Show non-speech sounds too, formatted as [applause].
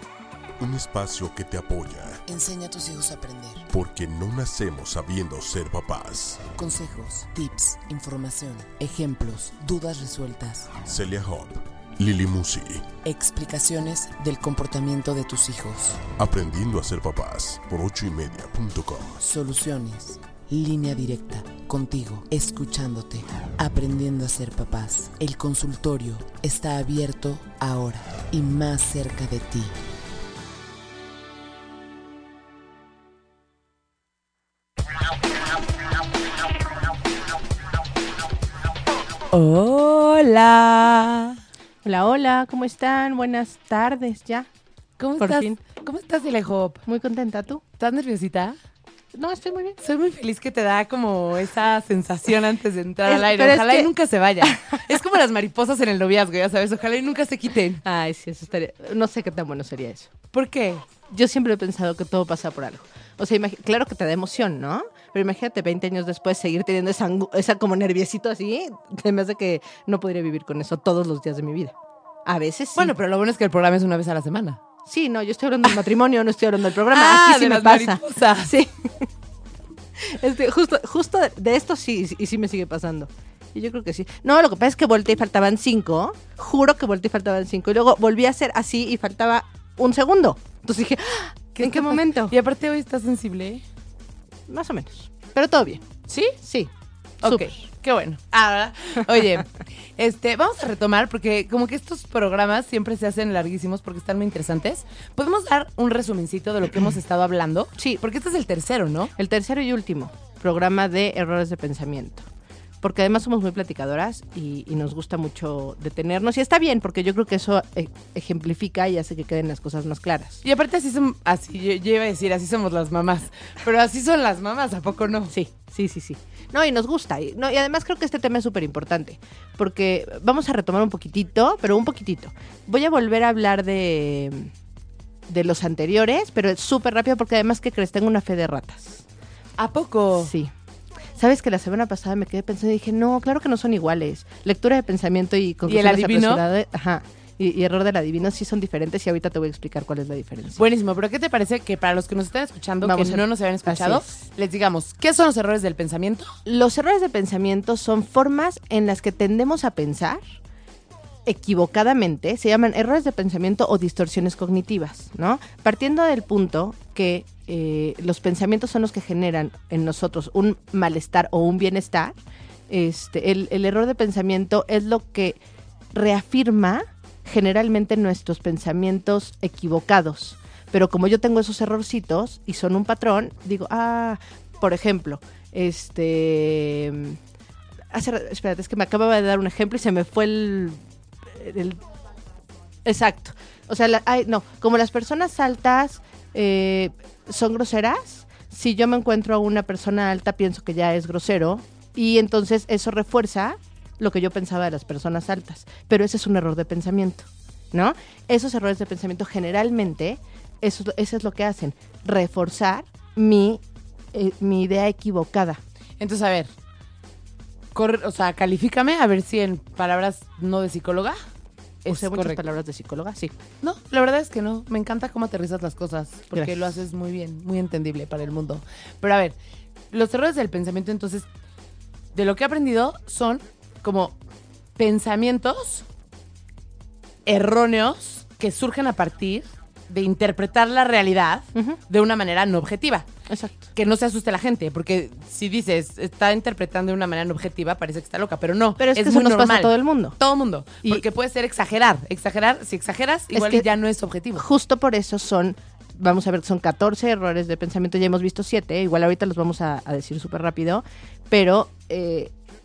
Un espacio que te apoya Enseña a tus hijos a aprender. porque no nacemos sabiendo ser papás. Consejos, tips, información, ejemplos, dudas resueltas, Celia Hop, Lili Musi, explicaciones del comportamiento de tus hijos, aprendiendo a ser papás por ochoymedia.com. soluciones, línea directa, contigo, escuchándote, aprendiendo a ser papás. El consultorio está abierto ahora y más cerca de ti. Hola. Hola, hola, ¿cómo están? Buenas tardes ya. ¿Cómo Por estás? fin. ¿Cómo estás, Ile Hop? Muy contenta, ¿tú? ¿Estás nerviosita? No, estoy muy bien. Soy muy feliz que te da como esa sensación antes de entrar [laughs] Es- al aire. es Ojalá y que- nunca se vaya. [laughs] es como las mariposas en el noviazgo, ya sabes. Ojalá y nunca se quiten. Ay, sí, eso estaría... No sé qué tan bueno sería eso. ¿Por qué? Yo siempre he pensado que todo pasa por algo. O sea, claro que te da emoción, ¿no? Pero imagínate 20 años después seguir teniendo esa, esa como nerviosito así. Se me hace que no podría vivir con eso todos los días de mi vida. A veces sí. Bueno, pero lo bueno es que el programa es una vez a la semana. Sí, no, yo estoy hablando del matrimonio, no estoy hablando del programa. Ah, Aquí sí de me pasa. mariposas. [laughs] Sí. Este, justo, justo de- de esto sí, y sí me sigue pasando. Y yo creo que sí. No, lo que pasa es que volteé y faltaban cinco. Juro que volteé y faltaban cinco. Y luego volví a hacer así y faltaba un segundo. Entonces dije, "Ah, ¿en qué momento? Y aparte hoy estás sensible. Más o menos. Pero todo bien. ¿Sí? Sí. Ok, Súper. qué bueno. Ah, [laughs] oye, este, vamos a retomar porque como que estos programas siempre se hacen larguísimos porque están muy interesantes. ¿Podemos dar un resumencito de lo que hemos [clears throat] estado hablando? Sí. Porque este es el tercero, ¿no? El tercero y último programa de errores de pensamiento. Porque además somos muy platicadoras y, y nos gusta mucho detenernos. Y está bien, porque yo creo que eso eh, ejemplifica y hace que queden las cosas más claras. Y aparte así son, así yo, yo iba a decir, así somos las mamás. Pero así son las mamás, ¿a poco no? Sí, sí, sí, sí. No, y nos gusta. Y, no, y además creo que este tema es súper importante. Porque vamos a retomar un poquitito, pero un poquitito. Voy a volver a hablar de, de los anteriores, pero es súper rápido porque además, ¿qué crees? Tengo una fe de ratas. ¿A poco? Sí. Sabes que la semana pasada me quedé pensando y dije, no, claro que no son iguales. Lectura de pensamiento y conclusiones adivino? apresuradas, Ajá. Y, y error del adivino sí son diferentes y ahorita te voy a explicar cuál es la diferencia. Buenísimo, pero ¿qué te parece que para los que nos están escuchando, Vamos que a- no nos habían escuchado, les digamos, ¿qué son los errores del pensamiento? Los errores de pensamiento son formas en las que tendemos a pensar equivocadamente, se llaman errores de pensamiento o distorsiones cognitivas, ¿no? Partiendo del punto que eh, los pensamientos son los que generan en nosotros un malestar o un bienestar, este, el, el error de pensamiento es lo que reafirma generalmente nuestros pensamientos equivocados. Pero como yo tengo esos errorcitos y son un patrón, digo, ah, por ejemplo, este... Hace, ra- espérate, es que me acababa de dar un ejemplo y se me fue el... exacto. O sea, la- no, como las personas altas eh, son groseras, si yo me encuentro a una persona alta pienso que ya es grosero y entonces eso refuerza lo que yo pensaba de las personas altas. Pero ese es un error de pensamiento, ¿no? Esos errores de pensamiento generalmente, eso, es lo- eso es lo que hacen, reforzar mi, eh, mi idea equivocada. Entonces, a ver, corre- o sea, califícame a ver si en palabras no de psicóloga es Usé muchas correcto. palabras de psicóloga, sí. No, la verdad es que no. Me encanta cómo aterrizas las cosas, porque Gracias. lo haces muy bien, muy entendible para el mundo. Pero a ver, los errores del pensamiento, entonces, de lo que he aprendido son como pensamientos erróneos que surgen a partir de interpretar la realidad de una manera no objetiva. Exacto. Que no se asuste la gente, porque si dices, está interpretando de una manera no objetiva, parece que está loca, pero no. Pero es, que eso muy nos pasa a todo el mundo. Todo mundo. Y- porque puede ser exagerar. Exagerar, si exageras, Es igual que- y ya no es objetivo. Justo por eso son, vamos a ver, son 14 errores de pensamiento, ya hemos visto 7, igual ahorita los vamos a, a decir súper rápido, pero eh,